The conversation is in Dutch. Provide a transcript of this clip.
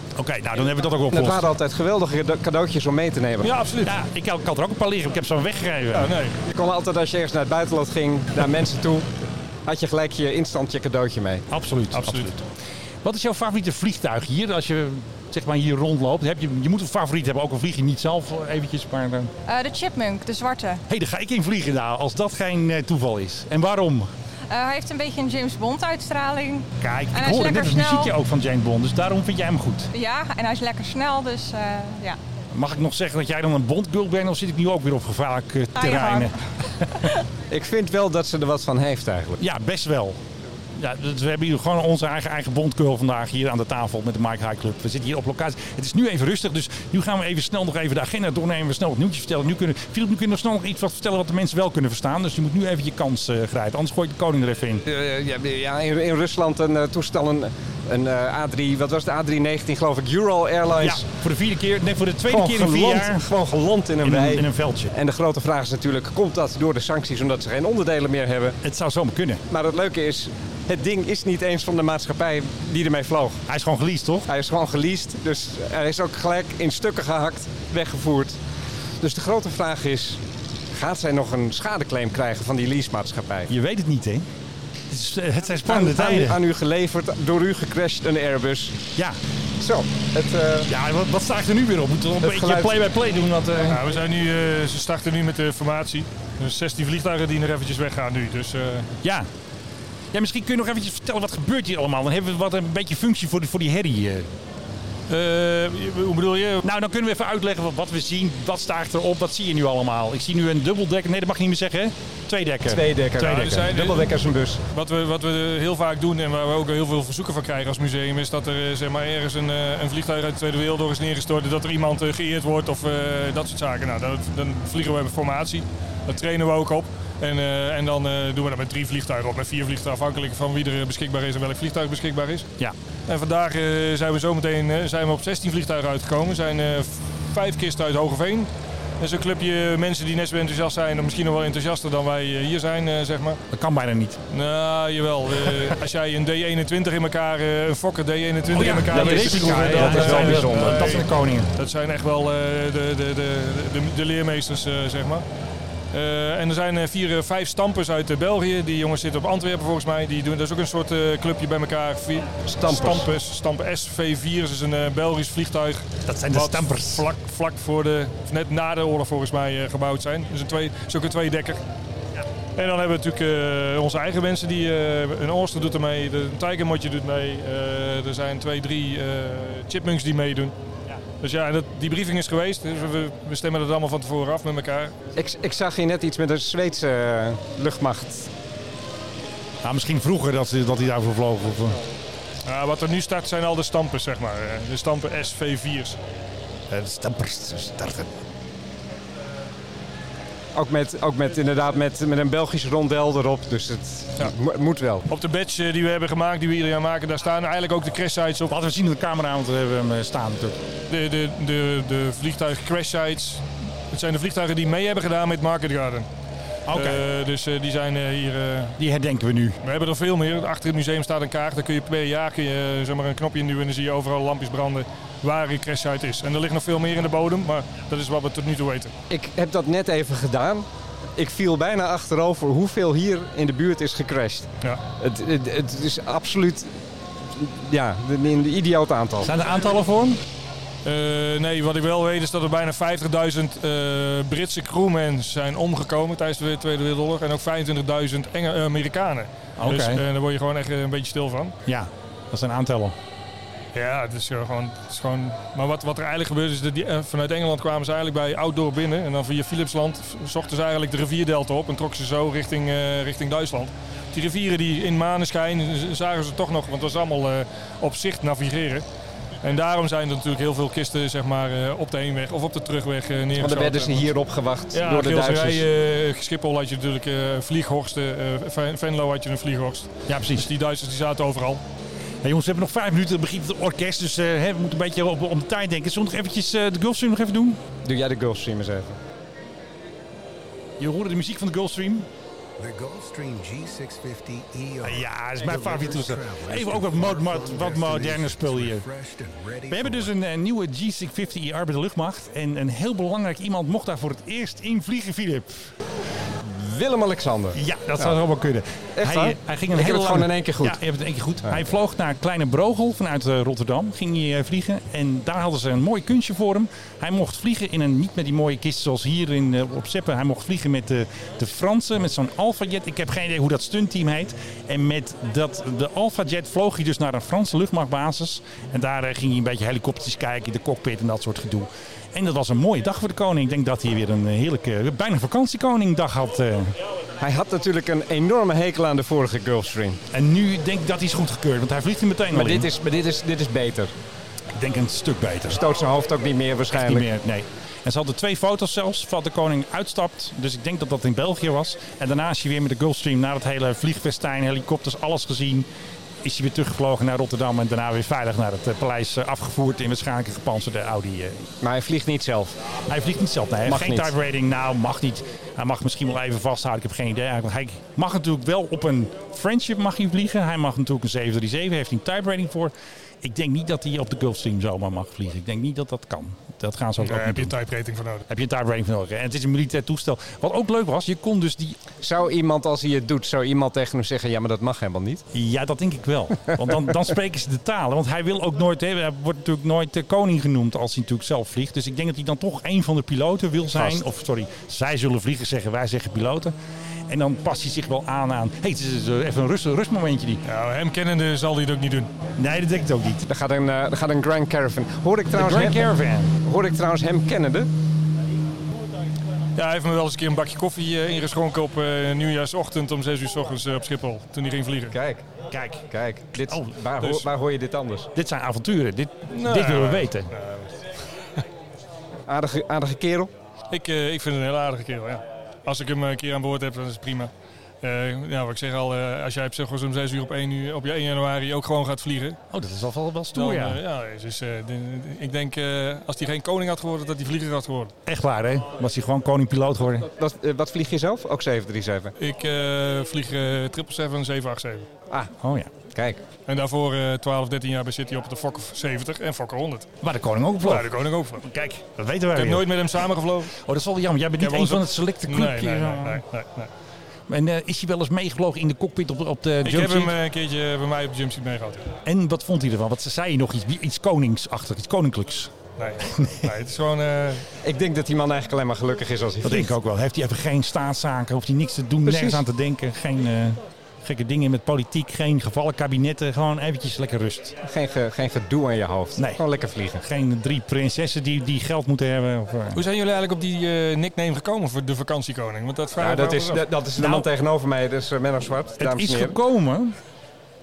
Oké, nou dan hebben we dat ook Het opgelost. waren altijd geweldige cade- cadeautjes om mee te nemen. Ja, absoluut. Ja, ik had ik had er ook een paar liggen. Ik heb ze weggegeven. Ja, nee. Je kon altijd als je ergens naar het buitenland ging, naar mensen toe. had je gelijk je instant je cadeautje mee. Absoluut, Absoluut. Wat is jouw favoriete vliegtuig hier? Als je zeg maar hier rondloopt, heb je, je moet een favoriet hebben. Ook al vlieg je niet zelf eh, eventjes, maar... eh, Eh, de chipmunk, de zwarte. Hé, daar ga ik in vliegen nou, als dat geen eh, toeval is. En waarom? Eh, hij heeft een beetje een James Bond uitstraling. Kijk, ik hij is hoor net lekker het snel. muziekje ook van James Bond, dus daarom vind jij hem goed. Ja, en hij is lekker snel, dus eh, ja. Mag ik nog zeggen dat jij dan een Bondgul bent of zit ik nu ook weer op gevaarlijk Ah, eh, terreinen? Ik vind wel dat ze er wat van heeft eigenlijk. Ja, best wel. Ja, dus we hebben hier gewoon onze eigen, eigen bondcurl vandaag hier aan de tafel met de Mike High Club. We zitten hier op locatie. Het is nu even rustig, dus nu gaan we even snel nog even de agenda doornemen. We snel wat nieuwtjes vertellen. Nu kunnen, Philip, nu kun je nog snel nog iets wat vertellen wat de mensen wel kunnen verstaan. Dus je moet nu even je kans eh, grijpen, anders gooi ik de koning er even in. Eh, ja, ja, in, in Rusland een eh, toestel, een, een eh, A3, wat was het, A319 geloof ik, Ural Ja, Airlines. voor de vierde keer, nee, voor de tweede Gewoon keer in vier geland, jaar gewoon geland in een in wei. een, in een veldje. En de grote vraag is natuurlijk, komt dat door de sancties omdat ze geen onderdelen meer hebben? Het zou zomaar kunnen. Maar het leuke is, het ding is niet eens van de maatschappij die ermee vloog. Hij is gewoon geleased, toch? Hij is gewoon geleased, dus hij is ook gelijk in stukken gehakt, weggevoerd. Dus de grote vraag is, gaat zij nog een schadeclaim krijgen van die leasemaatschappij? Je weet het niet, hè? Het, is, eh, het zijn Aan, spannende aan, tijden. aan u geleverd, door u gecrashed een Airbus. Ja, Zo, het, eh, ja wat, wat sta ik er nu weer op? Moeten we een Het beetje geluid- play-by-play doen? Want, eh, Ja, we zijn nu, eh, ze starten nu met de formatie. Er zijn 16 vliegtuigen die nog eventjes weggaan nu. Dus, eh, Ja. Ja, misschien kun je nog eventjes vertellen wat gebeurt hier allemaal. Dan hebben we wat een beetje functie voor, die- voor die herrie. eh. eh, hoe bedoel je? Nou, dan kunnen we even uitleggen wat, wat we zien. Wat staat erop? Wat zie je nu allemaal? Ik zie nu een dubbeldekker. Nee, dat mag ik niet meer zeggen. hè? Tweedekker. tweedekker, Tweedekker. er zijn- dubbeldekker is een bus. Wat we, wat we heel vaak doen en waar we ook heel veel verzoeken van krijgen als museum, is dat er eh, zeg maar, ergens een, eh, een vliegtuig uit de Tweede Wereldoorlog is neergestort. en Dat er iemand eh, geëerd wordt of eh, dat soort zaken. Nou, dat, dan vliegen we in formatie. Daar trainen we ook op. En, eh, en dan eh, doen we dat met drie vliegtuigen op, met vier vliegtuigen, afhankelijk van wie er eh, beschikbaar is en welk vliegtuig beschikbaar is. Ja. En vandaag eh, zijn we zometeen eh, zijn we op 16 vliegtuigen uitgekomen. zijn eh, v- vijf kisten uit Hogeveen. Dat is een clubje mensen die net zo enthousiast zijn, of misschien nog wel enthousiaster dan wij eh, hier zijn, eh, zeg maar. Dat kan bijna niet. Nou, jawel. Eh, als jij een D21 in elkaar, eh, een Fokker D21 in elkaar... dat weet is, je Oh, ja, hoe, hè, ja, dat is wel zijn- bijzonder. eh, Dat zijn de koningen. dat zijn echt wel eh, de, de, de, de, de leermeesters, eh, zeg maar. Eh, en er zijn eh, vier, eh, vijf stampers uit eh, België. Die jongens zitten op Antwerpen volgens mij. Die doen, dat is ook een soort eh, clubje bij elkaar. Vier- Stampers. Stampers. Stamp SV4 is een eh, Belgisch vliegtuig. Dat zijn de wat stampers. Vlak, vlak voor de, of net na de oorlog volgens mij eh, gebouwd zijn. Dus een twee, is ook een tweedekker. En dan hebben we natuurlijk eh, onze eigen mensen. Die, eh, een Ooster doet ermee, de- een Tijgermotje doet mee. eh, er zijn twee, drie eh, chipmunks die meedoen. Dus ja, dat, die briefing is geweest. Dus we, we stemmen dat allemaal van tevoren af met elkaar. Ik, ik zag hier net iets met een Zweedse eh, luchtmacht. Nou, misschien vroeger dat, dat hij daarvoor vloog. Of, eh. Ja, wat er nu start zijn al de stampen, zeg maar. Eh, De stampen SV4's. Eh, stampers starten. Ook met, ook met inderdaad met, met een Belgisch rondel erop, dus het Ja. mo- moet wel. Op de badge eh, die we hebben gemaakt, die we ieder jaar maken, daar staan eigenlijk ook de crash sites op. Laten we zien dat de camera, want we hebben hem eh, staan natuurlijk. De, de, de, de vliegtuig crash sites. Het zijn de vliegtuigen die mee hebben gedaan met Market Garden. Oké, Eh, dus eh, die zijn eh, hier... eh, die herdenken we nu. we hebben er veel meer. Achter het museum staat een kaart. Daar kun je per jaar kun je, eh, zeg maar, een knopje induwen en dan zie je overal lampjes branden waar een crash site is. En er ligt nog veel meer in de bodem, maar dat is wat we tot nu toe weten. Ik heb dat net even gedaan. Ik viel bijna achterover hoeveel hier in de buurt is gecrashed. Ja. Het, het, het is absoluut ja, een, een idioot aantal. Zijn er aantallen voor hem? Eh, nee, wat ik wel weet is dat er bijna 50.000 eh, Britse crewmen zijn omgekomen tijdens de Tweede Wereldoorlog. En ook 25.000 Enge- eh, Amerikanen. Oké. Dus eh, daar word je gewoon echt eh, een beetje stil van. Ja, dat zijn aantallen. Ja, het is eh, gewoon... Het is gewoon maar wat, wat er eigenlijk gebeurde is dat die, eh, vanuit Engeland kwamen ze eigenlijk bij Outdoor binnen. En dan via Philipsland v- zochten ze eigenlijk de rivierdelta op en trokken ze zo richting, eh, richting Duitsland. Die rivieren die in Maneschijn z- zagen ze toch nog, want dat was allemaal eh, op zicht navigeren. En daarom zijn er natuurlijk heel veel kisten zeg maar, eh, op de heenweg of op de terugweg eh neergeschoten. Want er werden ze hier opgewacht Ja, door de Duitsers. Geelserij, eh, Schiphol had je natuurlijk eh, vlieghorsten. eh, Ven- Venlo had je een vlieghorst. Ja, precies. Dus die Duitsers die zaten overal. Hey jongens, we hebben nog vijf minuten, dan begint het orkest, dus eh, hè, we moeten een beetje op, op de tijd denken. Zullen we nog eventjes eh, de Gulfstream nog even doen? Doe jij de Gulfstream eens even. Je hoorde de muziek van de Gulfstream. The Gulfstream G650 ER. Ja, dat is mijn mijn favoriete favoriete. toestel. Even ook wat, mo- mo- wat moderne spul hier. We hebben dus een, eh, nieuwe G650ER bij de luchtmacht. En een heel belangrijk iemand mocht daar voor het eerst in vliegen, Filip. Willem-Alexander. Ja, dat zou wel kunnen. Echt waar? hij, eh, hij ging een Ik heb hele het gewoon lange- in één keer goed. Ja, je hebt het in één keer goed. Hij vloog naar Kleine Brogel vanuit eh, Rotterdam. Ging hij eh, vliegen. En daar hadden ze een mooi kunstje voor hem. Hij mocht vliegen in een, niet met die mooie kist zoals hier in, eh, op Zeppen. Hij mocht vliegen met de, de Fransen, met zo'n Alpha-jet. Ik heb geen idee hoe dat stuntteam heet. En met dat, de Alpha-jet vloog hij dus naar een Franse luchtmachtbasis. En daar eh, ging hij een beetje helikopters kijken, in de cockpit en dat soort gedoe. En dat was een mooie dag voor de koning. Ik denk dat hij weer een eh, heerlijke, bijna vakantiekoningdag had. eh. Hij had natuurlijk een enorme hekel aan de vorige Gulfstream. En nu denk ik dat hij is goedgekeurd, want hij vliegt er meteen Maar al in. dit is, maar dit is, dit is beter. Ik denk een stuk beter. Stoot zijn hoofd ook niet meer Niet waarschijnlijk. meer, nee. En ze hadden twee foto's zelfs van de koning uitstapt. Dus ik denk dat dat in België was. En daarna is hij weer met de Gulfstream naar het hele vliegfestijn, helikopters, alles gezien. Is hij weer teruggevlogen naar Rotterdam en daarna weer veilig naar het eh, paleis eh, afgevoerd in waarschijnlijk een gepantserde Audi. eh. Maar hij vliegt niet zelf. Hij vliegt niet zelf, nee. Hij Mag heeft geen niet. type rating, nou mag niet. Hij mag misschien wel even vasthouden, ik heb geen idee. Hij- Hij mag natuurlijk wel op een friendship mag hij vliegen. Hij mag natuurlijk een 737, heeft hij een type rating voor. Ik denk niet dat hij op de Gulfstream zomaar mag vliegen. Ik denk niet dat dat kan. Dat gaan ze ook, Daar ook niet heb je een doen. type rating voor nodig. Heb je een type rating voor nodig. En het is een militair toestel. Wat ook leuk was, je kon dus die... Zou iemand, als hij het doet, zou iemand tegen hem zeggen... ja, maar dat mag helemaal niet? Ja, dat denk ik wel. Want dan, dan spreken ze de talen. Want hij wil ook nooit... hè, Hij wordt natuurlijk nooit eh, koning genoemd als hij natuurlijk zelf vliegt. Dus ik denk dat hij dan toch een van de piloten wil zijn. Vast. Of sorry, zij zullen vliegen zeggen, wij zeggen piloten. En dan past hij zich wel aan aan... Hé, hey, het is eh, even een rust, rustmomentje die... Nou, hem kennende zal hij het ook niet doen. Nee, dat denk ik ook niet. Er gaat een, eh, er gaat een Grand Caravan. Hoor ik trouwens, Grand hem, Caravan. hoor ik trouwens hem kennende? Ja, hij heeft me wel eens een keer een bakje koffie eh, ingeschonken op eh, nieuwjaarsochtend om 6 uur s ochtends eh, op Schiphol. Toen hij ging vliegen. Kijk, Kijk, kijk. Dit, Oh, waar, dus- hoor, waar hoor je dit anders? dit zijn avonturen. Dit, Nou, dit willen we weten. Aardige, aardige kerel. Ik, eh, ik vind het een hele aardige kerel, ja. Als ik hem een keer aan boord heb, dan is het prima. Eh ja, wat ik zeg al, eh, als jij op Zegels om 6 uur op 1, uur, op je 1 januari ook gewoon gaat vliegen... Oh, dat is wel, wel, wel Dan, stoer, ja. eh, ja dus, eh, de- de- ik denk, eh, als hij geen koning had geworden, dat hij vlieger had geworden. Echt waar, hè? Was hij gewoon koning-piloot geworden. Wat, eh, wat vlieg je zelf? Ook 737. Ik eh, vlieg eh 777, 787. Oh ja. Ah, Kijk, En daarvoor eh 12, 13 jaar bij City op de Fokker 70 en Fokker 100. Maar de koning ook Waar vloog. de koning ook van. Ik Kijk, dat weten wij heb weer. nooit met hem samengevlogen. Oh, dat is wel jammer. Jij bent Ik niet heb een wel van eens het selecte Nee, clubje. eh. nee, nee, nee, nee, nee. En eh, is hij wel eens meegevlogen in de cockpit op de, op de Ik jump heb hem seat? eh, een keertje bij mij op de jumpseat meegehad. En wat vond hij ervan? Want ze zei hij nog iets, iets koningsachtig, iets koninklijks. Nee, nee, het is gewoon... eh, ik denk dat die man eigenlijk alleen maar gelukkig is als hij Dat vliegt. denk ik ook wel. Heeft hij even geen staatszaken, hoeft hij niks te doen, Precies. nergens aan te denken. Geen eh, gekke dingen met politiek, geen gevallen kabinetten. Gewoon eventjes lekker rust. Geen, ge- geen gedoe aan je hoofd. Nee. Gewoon lekker vliegen. Geen drie prinsessen die, die geld moeten hebben. Of, eh. Hoe zijn jullie eigenlijk op die eh, nickname gekomen voor de vakantiekoning? Want dat vraag Ja, ik dat me is, altijd af. dat, dat is de Nou. man tegenover mij, dus is Menno Zwart. Het Dames is en heren. gekomen.